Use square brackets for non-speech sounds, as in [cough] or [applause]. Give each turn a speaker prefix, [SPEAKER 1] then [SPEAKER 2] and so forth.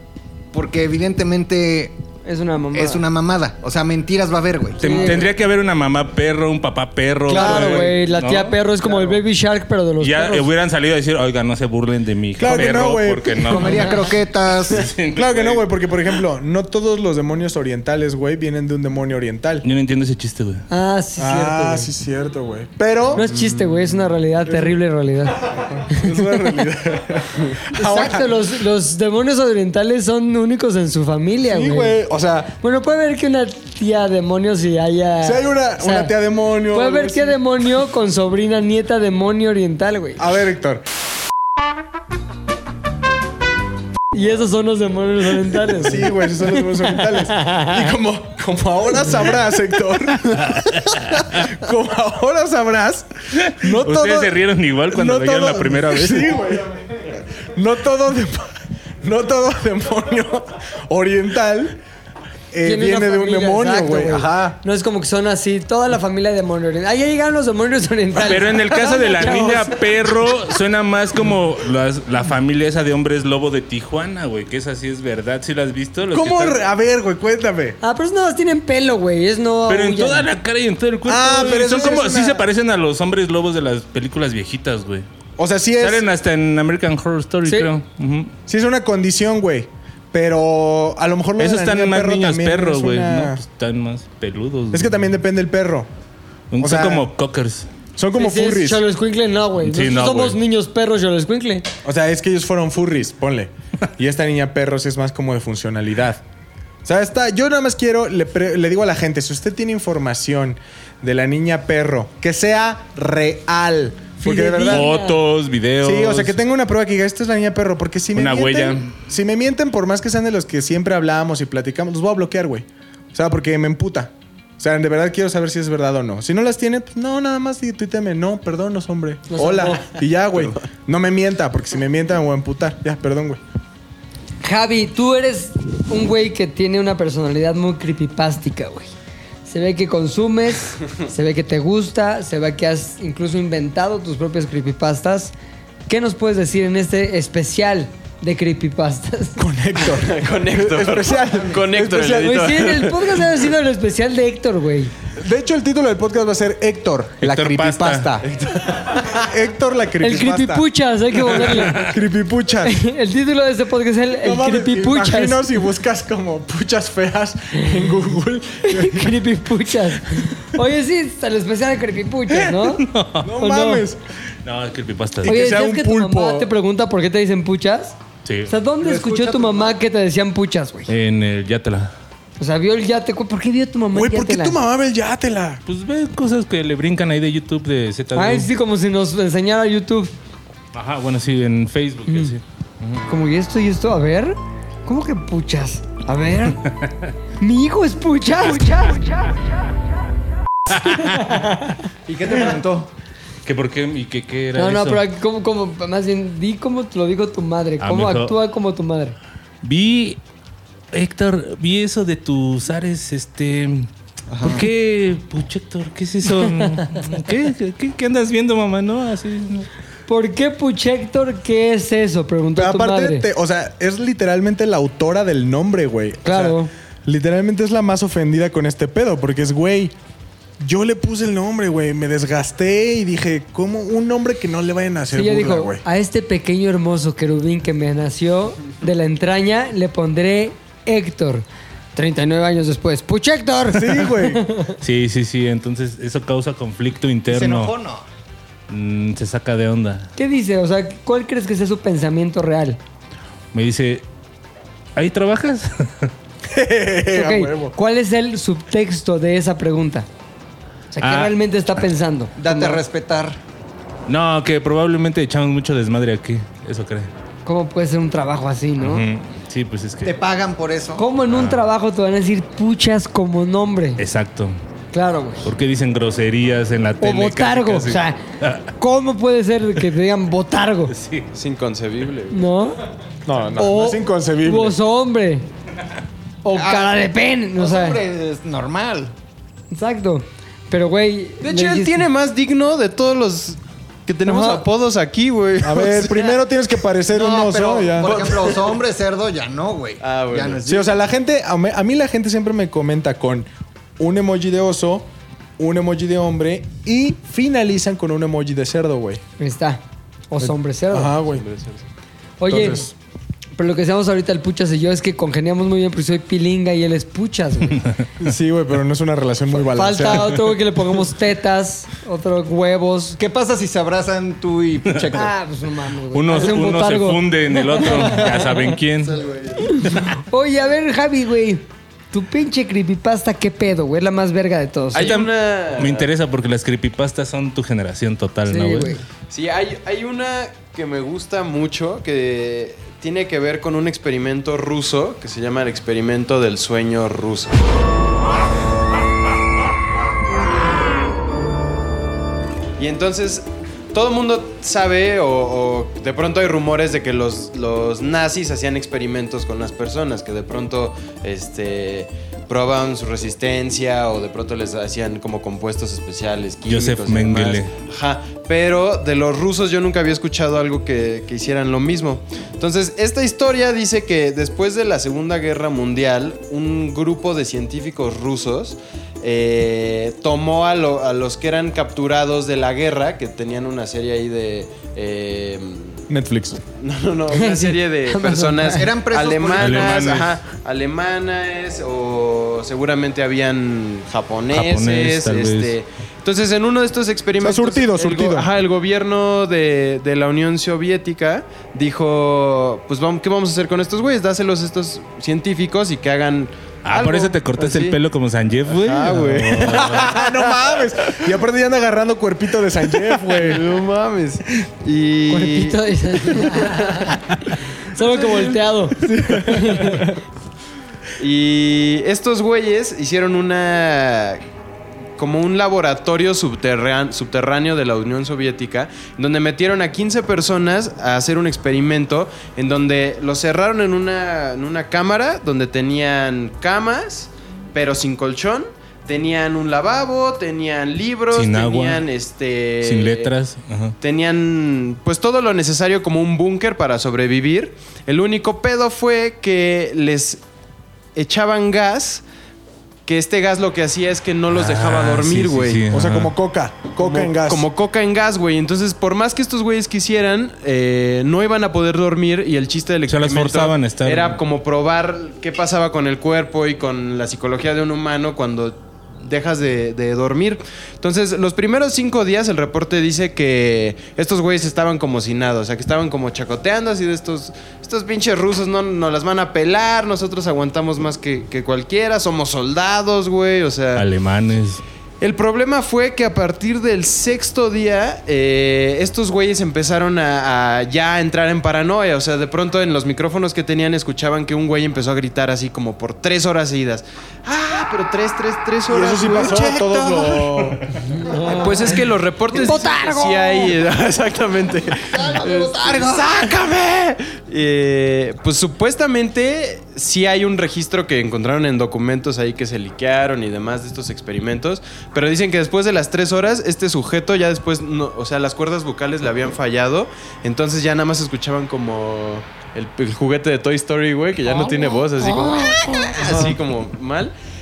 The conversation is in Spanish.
[SPEAKER 1] porque evidentemente
[SPEAKER 2] Es una mamá.
[SPEAKER 1] es una mamada. O sea, mentiras va a haber, güey.
[SPEAKER 3] Te- Tendría que haber una mamá perro, un papá perro.
[SPEAKER 2] Claro, güey. La
[SPEAKER 3] ¿no?
[SPEAKER 2] tía perro es como el baby shark, pero de los
[SPEAKER 3] Ya
[SPEAKER 2] perros.
[SPEAKER 3] hubieran salido a decir, oiga, no se burlen de mi hija
[SPEAKER 4] Claro que
[SPEAKER 3] perro,
[SPEAKER 4] no, güey.
[SPEAKER 3] porque no. [laughs]
[SPEAKER 1] Comería croquetas.
[SPEAKER 4] Claro que no, güey, porque por ejemplo, no todos los demonios orientales, güey, vienen de un demonio oriental.
[SPEAKER 3] Yo no entiendo ese chiste, güey.
[SPEAKER 2] Ah, sí, cierto.
[SPEAKER 4] ah,
[SPEAKER 2] güey.
[SPEAKER 4] sí, cierto, güey. Pero
[SPEAKER 2] No es chiste, güey, es una realidad, terrible realidad.
[SPEAKER 4] [laughs] es
[SPEAKER 1] [laughs]
[SPEAKER 4] una realidad.
[SPEAKER 2] Exacto, los, los demonios orientales son únicos en su familia,
[SPEAKER 4] Sí,
[SPEAKER 2] güey.
[SPEAKER 4] güey. O sea,
[SPEAKER 2] Bueno, puede haber que una tía demonio si haya.
[SPEAKER 4] si hay una,
[SPEAKER 2] o sea,
[SPEAKER 4] una tía demonio.
[SPEAKER 2] Puede
[SPEAKER 4] algo
[SPEAKER 2] haber tía
[SPEAKER 4] así. Ah,
[SPEAKER 2] demonio con sobrina nieta demonio oriental, güey.
[SPEAKER 4] A ver, Héctor.
[SPEAKER 2] Y esos son los demonios orientales.
[SPEAKER 4] [laughs] Sí, eh, güey, esos son los demonios orientales. Y como, como ahora sabrás, Héctor. [laughs] como ahora sabrás, no
[SPEAKER 3] Ustedes
[SPEAKER 4] todo-
[SPEAKER 3] se rieron igual cuando
[SPEAKER 4] no
[SPEAKER 3] lo vieron
[SPEAKER 4] todo-
[SPEAKER 3] la primera vez.
[SPEAKER 4] Sí, güey. No todo, de- no todo demonio oriental eh,
[SPEAKER 2] tiene una
[SPEAKER 4] viene de un
[SPEAKER 2] familia,
[SPEAKER 4] demonio,
[SPEAKER 2] exacto,
[SPEAKER 4] güey. Ajá.
[SPEAKER 2] No es como que son así, toda la familia de demonios orientales. Ahí llegan los demonios orientales.
[SPEAKER 3] Pero en el caso de
[SPEAKER 2] [laughs]
[SPEAKER 3] la
[SPEAKER 2] Chavos.
[SPEAKER 3] niña perro, suena más como las- la familia esa de hombres lobo de Tijuana, güey. Que esa sí es verdad. ¿Sí la has visto? Los que
[SPEAKER 4] ¿Cómo?
[SPEAKER 3] están-
[SPEAKER 4] re- A ver, güey, cuéntame.
[SPEAKER 2] Ah, pero esos nada más tienen pelo, güey. Es no.
[SPEAKER 3] Pero en
[SPEAKER 2] huyen.
[SPEAKER 3] toda la cara y en todo el cuerpo.
[SPEAKER 4] Ah,
[SPEAKER 3] güey.
[SPEAKER 4] pero eso sí
[SPEAKER 3] Son como.
[SPEAKER 4] es
[SPEAKER 3] Sí
[SPEAKER 4] una-
[SPEAKER 3] se parecen a los hombres lobos de las películas viejitas, güey.
[SPEAKER 4] O sea, sí es,
[SPEAKER 3] Salen hasta en American Horror Story,
[SPEAKER 2] Sí.
[SPEAKER 3] creo. Ujú.
[SPEAKER 4] sí es una condición, güey. Pero a lo mejor lo de
[SPEAKER 3] Esos
[SPEAKER 4] la
[SPEAKER 3] están
[SPEAKER 4] niña
[SPEAKER 3] más
[SPEAKER 4] perro
[SPEAKER 3] niños
[SPEAKER 4] también
[SPEAKER 3] perros,
[SPEAKER 4] es
[SPEAKER 3] güey.
[SPEAKER 4] una-
[SPEAKER 3] No, pues están más peludos.
[SPEAKER 4] Es que
[SPEAKER 3] güey.
[SPEAKER 4] también depende el perro.
[SPEAKER 3] Son
[SPEAKER 4] o sea-
[SPEAKER 3] como cockers.
[SPEAKER 4] Son como
[SPEAKER 2] Sí, sí, es
[SPEAKER 4] furries.
[SPEAKER 2] Cholo Escuincle, no, güey.
[SPEAKER 3] Sí,
[SPEAKER 2] Nosotros
[SPEAKER 3] no,
[SPEAKER 2] somos
[SPEAKER 3] güey.
[SPEAKER 2] niños perros, Cholo Escuincle.
[SPEAKER 4] O sea, es que ellos fueron furries, ponle. Y esta niña perros es más como de funcionalidad. O sea, está, yo nada más quiero, le, pre- le digo a la gente, si usted tiene información de la niña perro, que sea real. Porque de verdad...
[SPEAKER 3] Fotos, videos.
[SPEAKER 4] Sí, o sea, que tenga una prueba que diga, esta es la niña perro, porque si me
[SPEAKER 3] Una
[SPEAKER 4] mienten,
[SPEAKER 3] huella.
[SPEAKER 4] si me mienten, por más que sean de los que siempre hablábamos y platicamos, los voy a bloquear, güey. O sea, porque me emputa. O sea, de verdad quiero saber si es verdad o no. Si no las tiene, pues no, nada más di- tuíteme. No, perdón, no, hombre.
[SPEAKER 2] No,
[SPEAKER 4] Hola.
[SPEAKER 2] no.
[SPEAKER 4] Y ya, güey. No me mienta, porque si me mienta me voy a emputar. Ya, perdón, güey.
[SPEAKER 2] Javi, tú eres un güey que tiene una personalidad muy creepypástica, güey. Se ve que consumes, se ve que te gusta, se ve que has incluso inventado tus propias creepypastas. ¿Qué nos puedes decir en este especial de creepypastas?
[SPEAKER 4] Con Héctor.
[SPEAKER 5] Con Héctor.
[SPEAKER 4] [laughs] Especial.
[SPEAKER 5] Con Héctor, el
[SPEAKER 4] Especial.
[SPEAKER 2] Güey,
[SPEAKER 5] editor.
[SPEAKER 2] sí, en el podcast ha sido el especial de Héctor, güey.
[SPEAKER 4] De hecho, el título del podcast va a ser Héctor, la
[SPEAKER 3] Héctor Pasta.
[SPEAKER 4] creepypasta. [laughs] Héctor, la
[SPEAKER 2] El
[SPEAKER 4] creepypasta.
[SPEAKER 2] creepypuchas, hay que ponerle.
[SPEAKER 4] Creepypuchas.
[SPEAKER 2] [laughs] El título de este podcast es el, el
[SPEAKER 4] No mames,
[SPEAKER 2] creepypuchas.
[SPEAKER 4] Imagino si buscas como puchas feas en Google.
[SPEAKER 2] [laughs] Creepypuchas. Oye, sí, está el especial de creepypuchas, ¿no?
[SPEAKER 4] [laughs] No,
[SPEAKER 2] ¿O
[SPEAKER 4] mames.
[SPEAKER 3] [laughs] No, es creepypasta.
[SPEAKER 2] Oye,
[SPEAKER 4] que sea
[SPEAKER 2] ¿sabes
[SPEAKER 4] un
[SPEAKER 2] que tu
[SPEAKER 4] pulpo.
[SPEAKER 2] mamá te pregunta por qué te dicen puchas?
[SPEAKER 3] Sí.
[SPEAKER 2] O sea, ¿dónde escuchó tu mamá que te decían puchas, güey?
[SPEAKER 3] En el Yatla.
[SPEAKER 2] O sea, vio el yate. güey, ¿Por qué vio tu mamá
[SPEAKER 4] Güey,
[SPEAKER 2] el
[SPEAKER 4] ¿por qué
[SPEAKER 2] yatela?
[SPEAKER 4] tu mamá ve el yátela?
[SPEAKER 3] Pues ve cosas que le brincan ahí de YouTube de ZD.
[SPEAKER 4] Ah,
[SPEAKER 2] Ay, sí, como si nos enseñara YouTube.
[SPEAKER 3] Ajá, bueno, sí, en Facebook.
[SPEAKER 4] Mm.
[SPEAKER 3] y así.
[SPEAKER 2] Como, ¿y esto y esto? A ver. ¿Cómo que puchas? A
[SPEAKER 4] [laughs]
[SPEAKER 2] ver. Mi hijo es pucha.
[SPEAKER 4] ¿Y qué te preguntó?
[SPEAKER 3] ¿Que por qué? ¿Y que qué era
[SPEAKER 2] No, no,
[SPEAKER 3] eso?
[SPEAKER 2] pero como, como, más bien, di cómo te lo dijo tu madre.
[SPEAKER 3] Ah,
[SPEAKER 2] Cómo
[SPEAKER 3] mejor.
[SPEAKER 2] actúa como tu madre.
[SPEAKER 3] Vi, Héctor, vi eso de tus ares, este... ¿Por qué, pucha, Héctor? ¿Qué es eso? ¿Qué, qué- qué, qué andas viendo, mamá? No, así... no.
[SPEAKER 2] ¿Por qué Puchector? ¿Qué es eso? Preguntó
[SPEAKER 4] Pero
[SPEAKER 2] tu
[SPEAKER 4] aparte,
[SPEAKER 2] madre.
[SPEAKER 4] te- o sea, es literalmente la autora del nombre, güey. O sea,
[SPEAKER 2] Claro.
[SPEAKER 4] literalmente es la más ofendida con este pedo, porque es, güey, yo le puse el nombre, güey. Me desgasté y dije, ¿cómo un nombre que no le vayan a hacer
[SPEAKER 2] Ella
[SPEAKER 4] burla,
[SPEAKER 2] dijo,
[SPEAKER 4] güey?
[SPEAKER 2] a este pequeño hermoso querubín que me nació de la entraña le pondré Héctor. 39 años después, ¡Puchector!
[SPEAKER 4] Sí, güey.
[SPEAKER 3] Sí, sí, sí, entonces eso causa conflicto interno.
[SPEAKER 1] ¿Se enojó no?
[SPEAKER 3] Mm, se saca de onda.
[SPEAKER 2] [laughs] ¿Qué dice? O sea, ¿cuál crees que sea su pensamiento real?
[SPEAKER 3] Me dice, ¿ahí trabajas? [laughs]
[SPEAKER 4] Eh, [laughs] a
[SPEAKER 2] Ok,
[SPEAKER 4] huevo.
[SPEAKER 2] ¿Cuál es el subtexto de esa pregunta? O sea, ¿qué
[SPEAKER 3] Ah.
[SPEAKER 2] realmente está pensando?
[SPEAKER 1] Date a respetar.
[SPEAKER 3] no, que probablemente echamos mucho desmadre aquí, eso cree.
[SPEAKER 2] ¿Cómo puede ser un trabajo así, no?
[SPEAKER 3] Ujú. Sí, pues es que...
[SPEAKER 1] Te pagan por eso.
[SPEAKER 2] ¿Cómo
[SPEAKER 3] Ah.
[SPEAKER 2] en un trabajo te van a decir puchas como nombre?
[SPEAKER 3] Exacto.
[SPEAKER 2] Claro, güey.
[SPEAKER 3] ¿Por qué dicen groserías en la
[SPEAKER 2] O
[SPEAKER 3] tele?
[SPEAKER 2] botargo.
[SPEAKER 3] Casi,
[SPEAKER 2] O
[SPEAKER 3] Ah.
[SPEAKER 2] sea,
[SPEAKER 3] [laughs] casi.
[SPEAKER 2] ¿cómo puede ser que te digan
[SPEAKER 3] [laughs]
[SPEAKER 2] botargo?
[SPEAKER 3] Sí.
[SPEAKER 5] Es inconcebible. güey.
[SPEAKER 2] ¿No?
[SPEAKER 4] No, no,
[SPEAKER 2] o
[SPEAKER 4] no es inconcebible.
[SPEAKER 2] Vos hombre. O
[SPEAKER 1] Ah,
[SPEAKER 2] cara de pen. O
[SPEAKER 1] No,
[SPEAKER 2] sea,
[SPEAKER 1] hombre, es normal.
[SPEAKER 2] exacto. Pero, güey.
[SPEAKER 5] De hecho,
[SPEAKER 2] le
[SPEAKER 5] él
[SPEAKER 2] dijiste-
[SPEAKER 5] tiene más digno de todos los que tenemos
[SPEAKER 2] Ajá.
[SPEAKER 5] apodos aquí, güey.
[SPEAKER 4] A
[SPEAKER 1] [laughs]
[SPEAKER 6] [laughs]
[SPEAKER 4] ver, primero tienes que parecer un
[SPEAKER 1] No,
[SPEAKER 4] oso.
[SPEAKER 1] pero,
[SPEAKER 4] ya.
[SPEAKER 1] por
[SPEAKER 2] [laughs]
[SPEAKER 1] ejemplo, los hombres cerdo ya no, güey.
[SPEAKER 5] Ah, bueno.
[SPEAKER 1] Ya no es
[SPEAKER 4] Sí, o sea, la gente, a, me- a mí la gente siempre me comenta con un emoji de oso, un emoji de hombre y finalizan con un emoji de cerdo, güey.
[SPEAKER 2] Ahí está. O
[SPEAKER 3] Pues,
[SPEAKER 2] hombre cerdo.
[SPEAKER 4] Ajá, güey.
[SPEAKER 2] Oye.
[SPEAKER 4] entonces-
[SPEAKER 2] Pero lo que seamos ahorita el Puchas y yo es que congeniamos muy bien porque soy pilinga y él es Puchas,
[SPEAKER 3] [laughs]
[SPEAKER 2] güey.
[SPEAKER 4] Sí, güey, pero no es una relación muy balanceada.
[SPEAKER 2] Falta otro güey que le pongamos tetas, otro huevos.
[SPEAKER 1] ¿Qué pasa si se abrazan
[SPEAKER 2] [laughs]
[SPEAKER 1] tú y Checo?
[SPEAKER 2] Ah, pues no mames, güey.
[SPEAKER 3] Uno,
[SPEAKER 2] Hace un
[SPEAKER 3] uno se
[SPEAKER 2] botargo.
[SPEAKER 3] funde en
[SPEAKER 2] [laughs]
[SPEAKER 3] el otro, ya saben quién.
[SPEAKER 2] Oye, a ver, Javi, güey. Tu pinche creepypasta, qué pedo, güey. Es la más verga de todos.
[SPEAKER 5] Hay
[SPEAKER 3] Ahí tam-
[SPEAKER 5] una-
[SPEAKER 3] Me interesa porque las creepypastas son tu generación total,
[SPEAKER 2] Sí,
[SPEAKER 3] ¿no, güey?
[SPEAKER 2] güey.
[SPEAKER 5] Sí, hay, hay una que me gusta mucho que tiene que ver con un experimento ruso que se llama el experimento del sueño ruso. Y entonces todo el mundo sabe o, o de pronto hay rumores de que los, los nazis hacían experimentos con las personas, que de pronto este, probaban su resistencia o de pronto les hacían como compuestos especiales. Químicos
[SPEAKER 3] Joseph
[SPEAKER 5] y demás.
[SPEAKER 3] Mengele.
[SPEAKER 5] Ajá, pero de los rusos yo nunca había escuchado algo que, que hicieran lo mismo. Entonces, esta historia dice que después de la Segunda Guerra Mundial, un grupo de científicos rusos eh, tomó a, lo- a los que eran capturados de la guerra, que tenían una serie ahí de... eh,
[SPEAKER 4] Netflix.
[SPEAKER 5] no, no, no,
[SPEAKER 4] [laughs]
[SPEAKER 5] una serie de personas
[SPEAKER 1] Eran presos
[SPEAKER 5] alemanas,
[SPEAKER 3] políticos.
[SPEAKER 5] ajá, alemanas o seguramente habían japoneses,
[SPEAKER 3] Japonés, tal vez.
[SPEAKER 5] este. Entonces, en uno de estos experimentos,
[SPEAKER 4] O sea, surtido,
[SPEAKER 5] el go-
[SPEAKER 4] surtido.
[SPEAKER 5] ajá, el gobierno de, de la Unión Soviética dijo, pues vamos, ¿qué vamos a hacer con estos güeyes? Dáselos a estos científicos y que hagan
[SPEAKER 3] Ah,
[SPEAKER 5] algo".
[SPEAKER 3] por eso te cortaste
[SPEAKER 5] Así.
[SPEAKER 3] el pelo como San Jeff, güey.
[SPEAKER 5] Ah, Pues güey.
[SPEAKER 3] [laughs]
[SPEAKER 5] [laughs]
[SPEAKER 4] no mames. Y aparte ya anda agarrando cuerpito de San Jeff, güey.
[SPEAKER 5] No mames. Y
[SPEAKER 2] Cuerpito.
[SPEAKER 5] [laughs]
[SPEAKER 2] Solo que volteado.
[SPEAKER 5] Y estos güeyes hicieron una. como un laboratorio subterrán- subterráneo de la Unión Soviética, donde metieron a 15 personas a hacer un experimento, en donde los cerraron en una, en una cámara, donde tenían camas, pero sin colchón. Tenían un lavabo, tenían libros,
[SPEAKER 3] Sin agua.
[SPEAKER 5] tenían este.
[SPEAKER 3] Sin letras. Ajá.
[SPEAKER 5] Tenían pues todo lo necesario como un búnker para sobrevivir. El único pedo fue que les echaban gas, que este gas lo que hacía es que no los dejaba
[SPEAKER 3] Ah, sí,
[SPEAKER 5] dormir,
[SPEAKER 3] sí,
[SPEAKER 5] güey.
[SPEAKER 3] sí,
[SPEAKER 4] O sea,
[SPEAKER 3] ajá.
[SPEAKER 4] como coca. Coca en gas.
[SPEAKER 5] Como coca en gas, güey. Entonces, por más que estos güeyes quisieran, eh, no iban a poder dormir y el chiste del
[SPEAKER 3] O sea, las
[SPEAKER 5] experimento
[SPEAKER 3] forzaban a estar-
[SPEAKER 5] era como probar qué pasaba con el cuerpo y con la psicología de un humano cuando dejas de, de dormir. Entonces, los primeros cinco días el reporte dice que estos güeyes estaban como sin nada, o sea, que estaban como chacoteando así de estos, estos pinches rusos, no nos las van a pelar, nosotros aguantamos más que, que cualquiera, somos soldados, güey, o sea...
[SPEAKER 3] Alemanes.
[SPEAKER 5] El problema fue que a partir del sexto día, eh, estos güeyes empezaron a, a ya entrar en paranoia. O sea, de pronto en los micrófonos que tenían escuchaban que un güey empezó a gritar así como por tres horas seguidas. Ah, pero tres, tres, tres
[SPEAKER 4] Y
[SPEAKER 5] horas.
[SPEAKER 4] eso sí
[SPEAKER 5] güey,
[SPEAKER 4] pasó
[SPEAKER 5] check,
[SPEAKER 4] todos
[SPEAKER 5] todo". [laughs]
[SPEAKER 4] los...
[SPEAKER 5] Pues es que los reportes dicen que sí hay, [laughs] exactamente. Este, ¡Sácame! Eh, pues supuestamente sí hay un registro que encontraron en documentos ahí que se liquearon y demás de estos experimentos, pero dicen que después de las tres horas este sujeto ya después, no, o sea, las cuerdas vocales le habían fallado, entonces ya nada más escuchaban como el, el juguete de Toy Story, güey, que ya no tiene voz, así como así como mal.